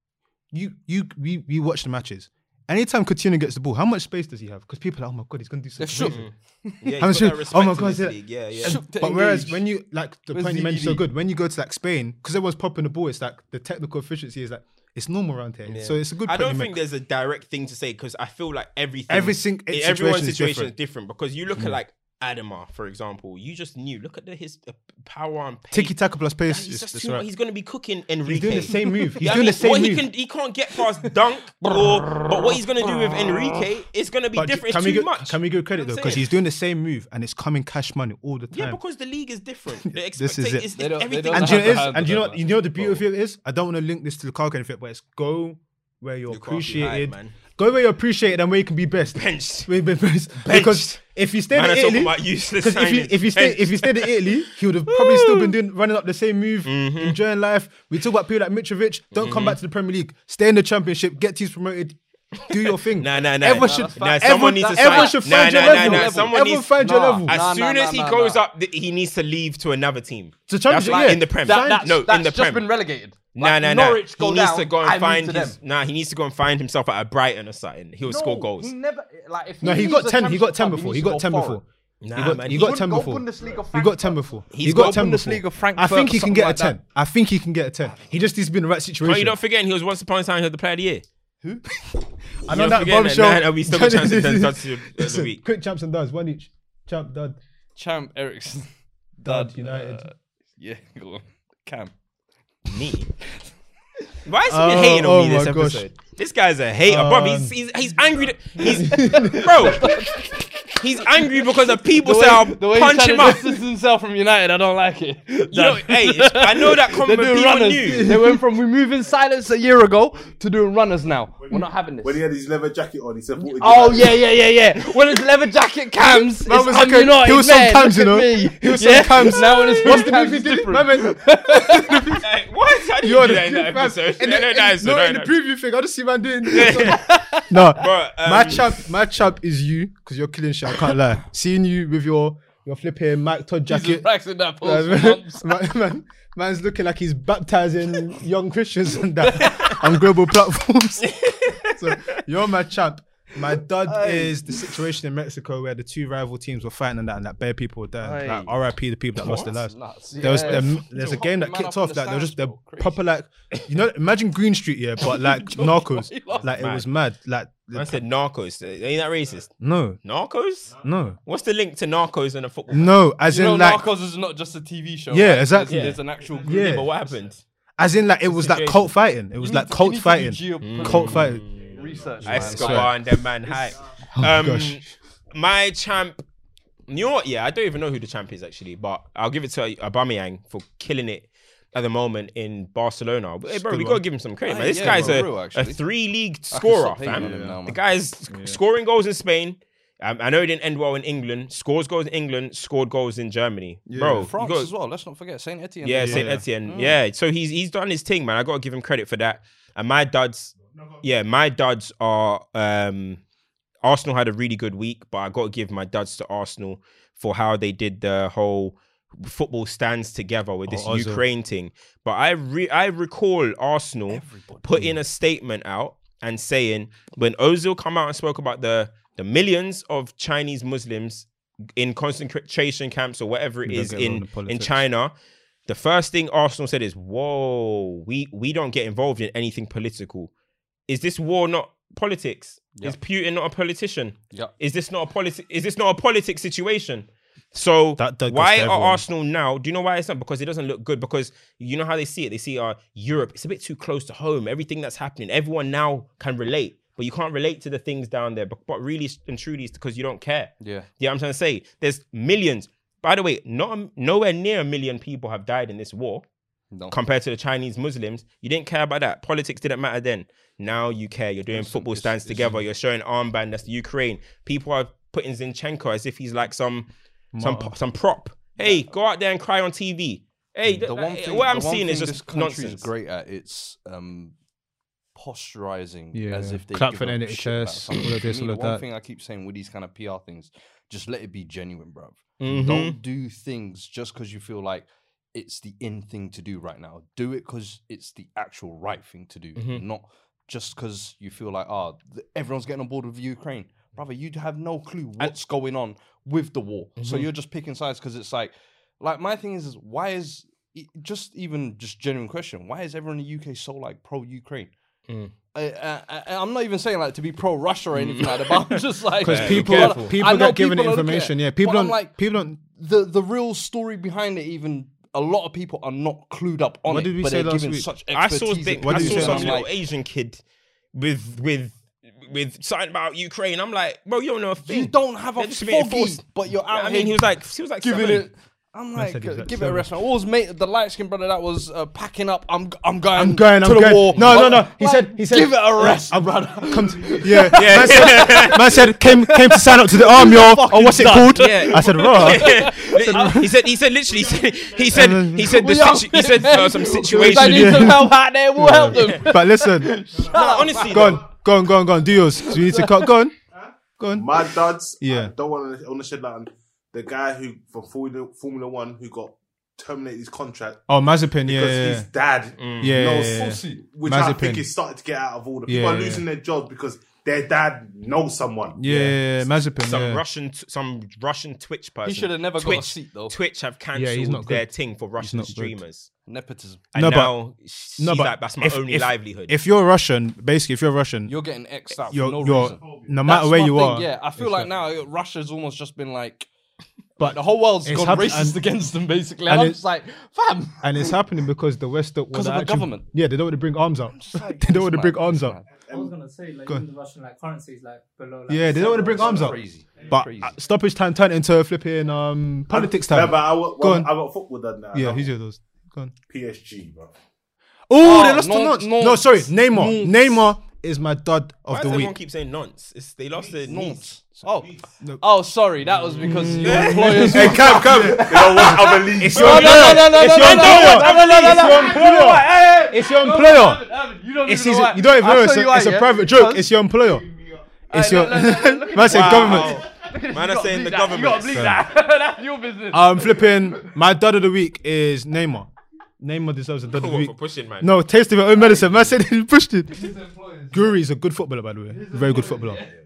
you, you, we, we watch the matches. Anytime Coutinho gets the ball, how much space does he have? Because people are like, oh my god, he's gonna do They're something. shook. amazing." Yeah, I'm he's sure- got that oh my respect in God, this yeah. league. Yeah, yeah. Shook to But whereas engage. when you like the Where's point you mentioned so VVD? good, when you go to like Spain, because everyone's popping the ball, it's like the technical efficiency is like it's normal around here. So it's a good. I point don't you think make. there's a direct thing to say because I feel like everything, Every sing- eh, each everyone's situation is Mm. situation is different because you look at like Adama, for example, you just knew. Look at the, his uh, power and pace. Tiki Taka plus pace He's, is just is too, right. he's going to be cooking Enrique. He's doing the same move. He's Yeah, I doing mean, the same what move. He, can, he can't get past dunk, or, but what he's going to do with Enrique is going to be But different. can it's we too give, much. can we give credit You know though? what I'm Because saying? he's doing the same move and it's coming cash money all the time. Yeah, because the league is different. The This is it. expectation is They don't- they everything. don't is and do you know, it have to is, and handle you know, that, man. you know, the beauty of it is. I don't want to link this to Lukaku anything, but it's go where you're Lukaku, appreciated. aight, man. go where you're appreciated and where you can be best. Benched. Where you be best. Because if you stayed Man, I in talk Italy, about useless 'cause if you signings. if you stayed if you stayed in Italy, he would have probably still been doing running up the same move, Mm-hmm. enjoying life. We talk about people like Mitrovic. Don't come back to the Premier League. Stay in the Championship. Get teams promoted. Do your thing. Nah, nah, nah. Everyone Nah, should. that's fact. everyone- Someone needs to Everyone sign- should Nah, find your nah, nah, level. nah. Someone Everyone needs- find your Nah. level. As Nah, soon nah, as he nah, goes nah. up, th- he needs to leave to another team. To That's Championship, like yeah. in the Prem. That- that's, no, that's in the just Prem. been relegated. Nah, Like, nah, nah. Norwich go he needs down, to go and I move find to his. them. Nah, he needs to go and find himself at a Brighton or something. He'll score No, goals. He never like if No, he leaves got a ten. He got championship ten club, before. needs He to got go ten forward. before. Nah, He got man. he he- got Go ten before. Bundesliga He got Frankfurt. ten before. He's He's got got ten before. Bundesliga I Frankfurt think he or can get a something like ten. I think he can get a ten. He just needs to be in the right Oh, you situation. don't forget, he was once upon a time he had the player of the year. I you know don't that forget that, bombshell. nah, nah, we still got chance to turn Dodds to- of the Listen, week. Quick champs and duds, one each. Champ, dud, Champ Ericsson. dud, Dud, United. uh, yeah, go on. Cam. Me. Why is he Oh, hating on oh me this my gosh. Um. episode? This guy's a hater, bro. He's, he's he's angry. That, he's bro. He's angry because of people say I'll punch him up. distance himself from United, I don't like it. You know, hey, I know that come when people knew. They went from we move in silence a year ago to doing runners now. We're not having this. When he had his leather jacket on, he said, "What would you Oh like?" yeah, yeah, yeah, yeah. When it's leather jacket cams, it's, Man was I'm like a- United. he was man, sometimes, look you at know. me. He was Yeah? sometimes. Now when it's What's the sometimes movie did? different. My man, Like, what? How did you you're do the that in that man, episode? in No, no, the- no, in- it's No, not, in the no. preview thing, I just see man doing. No, Bro, um, my champ, my champ is you because you're killing shit. I can't lie. Seeing you with your your flipping Mike Todd jacket. Practicing that Uh, pose for man, months. man, man- man's looking like he's baptizing young Christians and that on global platforms. so you're my champ. My dud is the situation in Mexico where the two rival teams were fighting and that, and that bare people were dying. Like, R.I.P. the people that lost their lives. Nuts, There was yeah. um, there's a Fucking game that man kicked up on off the that they were just they're stands, bro. proper like you know imagine Green Street yeah but like Narcos lost like it was mad like I said narcos. Ain't that racist? no Narcos? no What's the link to narcos and a football? no as You know, in like Narcos is not just a TV Yeah, show. right? There's- exactly. There's, an actual group. Yeah. But what happened? as in like it was like situation. cult fighting it was You like need to- you cult need to do fighting Mm. geopolitical cult fighting Research. man. Escobar and that man hype. Oh my um, gosh. my champ. You know what? Yeah, I don't even know who the champ is actually, but I'll give it to Aubameyang for killing it at the moment in Barcelona. Hey, bro, we gotta give him some credit, man. Aye, This yeah, guy's bro, a, real, a actually. three-league scorer, stop hating fam. on him now, the man. guy's sc- scoring goals in Spain. Um, I know it didn't end well in England. Scores goals in England. Scored goals in Germany, bro. you France gotta- as well. Let's not forget Saint Etienne. yeah, Saint Etienne. Yeah, so he's he's done his thing, man. I gotta give him credit for that. And my duds, yeah, my duds are. um Arsenal had a really good week, but I gotta give my duds to Arsenal for how they did the whole football stands together with Oh, this Ukraine thing. But I re- I recall Arsenal putting a statement out and saying when Ozil come out and spoke about the the millions of Chinese Muslims in concentration camps or whatever it don't is get around in the in politics. China, the first thing Arsenal said is, "Whoa, we we don't get involved in anything political. Is this war not politics? Is Putin not a politician? Yep. Is this not a politi- Is this not a politic situation?" So That- that goes why to are everyone. Arsenal now? Do you know why it's not? Because it doesn't look good. Because you know how they see it. They see uh, Europe. It's a bit too close to home. Everything that's happening, everyone now can relate, but you can't relate to the things down there. But, but really and truly, it's because you don't care. Yeah. Yeah, I'm trying to say there's millions. By the way, not a- nowhere near a million people have died in this war No. compared to the Chinese Muslims. You didn't care about that. Politics didn't matter then. Now you care. You're doing football stands together. You're showing armband. That's the Ukraine. People are putting Zinchenko as if he's like some some p- some prop. Hey, go out there and cry on TV. Hey, eh, uh, the one thing, what I'm the one seeing is thing just this country nonsense. is great at it's um posturizing Yeah. as if they Clap give for the a shit about NHS, something. all of For this, me, all the of one that. thing I keep saying with these kind of PR things, just let it be genuine, bro. Mm-hmm. Mhm. Don't do things just because you feel like it's the in thing to do right now. Do it because it's the actual right thing to do, Mm-hmm. not just because you feel like oh th- everyone's getting on board with Ukraine, brother. You have no clue what's going on with the war, so Mm-hmm. you're just picking sides because it's like, like my thing is, is why is e- just even just genuine question? Why is everyone in the UK so like pro Ukraine? Mm. I, I, I, I'm not even saying like to be pro Russia or anything like that, but I'm just like Because Yeah, Mm. people, I people, know get given people don't information. care, Yeah, people but I'm don't. like people don't. the the real story behind it. Even a lot of people are not clued up on What it, did we but say they're last given week? such I expertise. saw thi- and What I did you saw say some last little like, Asian kid with with with something about Ukraine. I'm like, bro, you don't know a thing. you don't have a They're just being foggy, forced. but you're out I here mean, he was like, he was like, giving seven. it. I'm I like, said he was uh, like give it a seven. rest. man. What was mate, the light skinned brother that was uh, packing up? I'm, g- I'm going, I'm going. to I'm the going. war. No, no, But, no. He like, said. He said. give it a rest. I'm rather come. To, yeah, yeah. Man, Said, man said came came to sign up to the army or, or what's it called? Yeah. I said, raw. he said, he said, literally, he said, he said, the We are- situ- he said uh, some If they situation. need some help out there, we'll help them. But listen, No, honestly, go though, on, go on, go on, go on. Do yours. Do you need to cut? Go on, go on. My dad's. Yeah. I don't want to, want to shed light on the guy who from Formula, Formula One who got terminated his contract Oh, Mazepin. Yeah, because yeah, his dad yeah. yeah, knows, yeah, yeah. which I Mazepin. think is started to get out of order. Yeah, People are yeah. losing their jobs because their dad knows someone. Yeah, yeah, yeah, Mazepin. some Yeah. Russian, some Russian Twitch person. shoulda never got a Twitch, seat, though. Twitch have he's cancelled not their good. thing for Russian not good. streamers. Nepotism. And No, but- now she's no, but like, that's my if- only if- livelihood. If you're Russian, basically, if you're Russian, You're getting X'd out for you're, no you're reason. no matter That's where my you thing, are. Yeah, I feel like now uh, Russia's almost just been like, But the whole world's it's gone happened- racist and- against them basically. and And I'm it- just like, fam. and it's happening because the West don't want 'Cause to of the actually- government. Yeah, they don't want to bring arms out. like, they don't want to it's bring mad, arms it's out. mad. I was gonna say like Go- even the Russian like currency is like below. Like, Yeah, they don't want to bring arms out. Crazy. But Crazy. uh, stoppage time turned into flipping um politics time. No, but I, well, Go go on. I got football done now. yeah, I'm he's your those. Go on. PSG, bro. Oh, they Oh, lost to Nantes, Nantes. Nantes. No, sorry, Neymar. Nantes. Neymar is my dud of Why the does everyone week. keep saying nonce? It's, they lost the nonce. Nonce. Oh, oh, sorry. That was because your employers. Hey, come, come. It's your No, no, no, no, It's no, your no, no, employer. no, no, no, no. It's your employer. It's your employer. You don't It's even his, know why. you don't even I'll know. tell It's you a, why, it's a yeah? private joke. It's your employer. It's your. Man said government. Man, I'm saying the You gotta government. believe that. That's your business. I'm Um, flipping. My dud of the week is Neymar. Neymar deserves a dud of the What, week. for pushing, man. No, taste of your own medicine. Man said he pushed it. Guri is a good footballer, by the way. Very good footballer.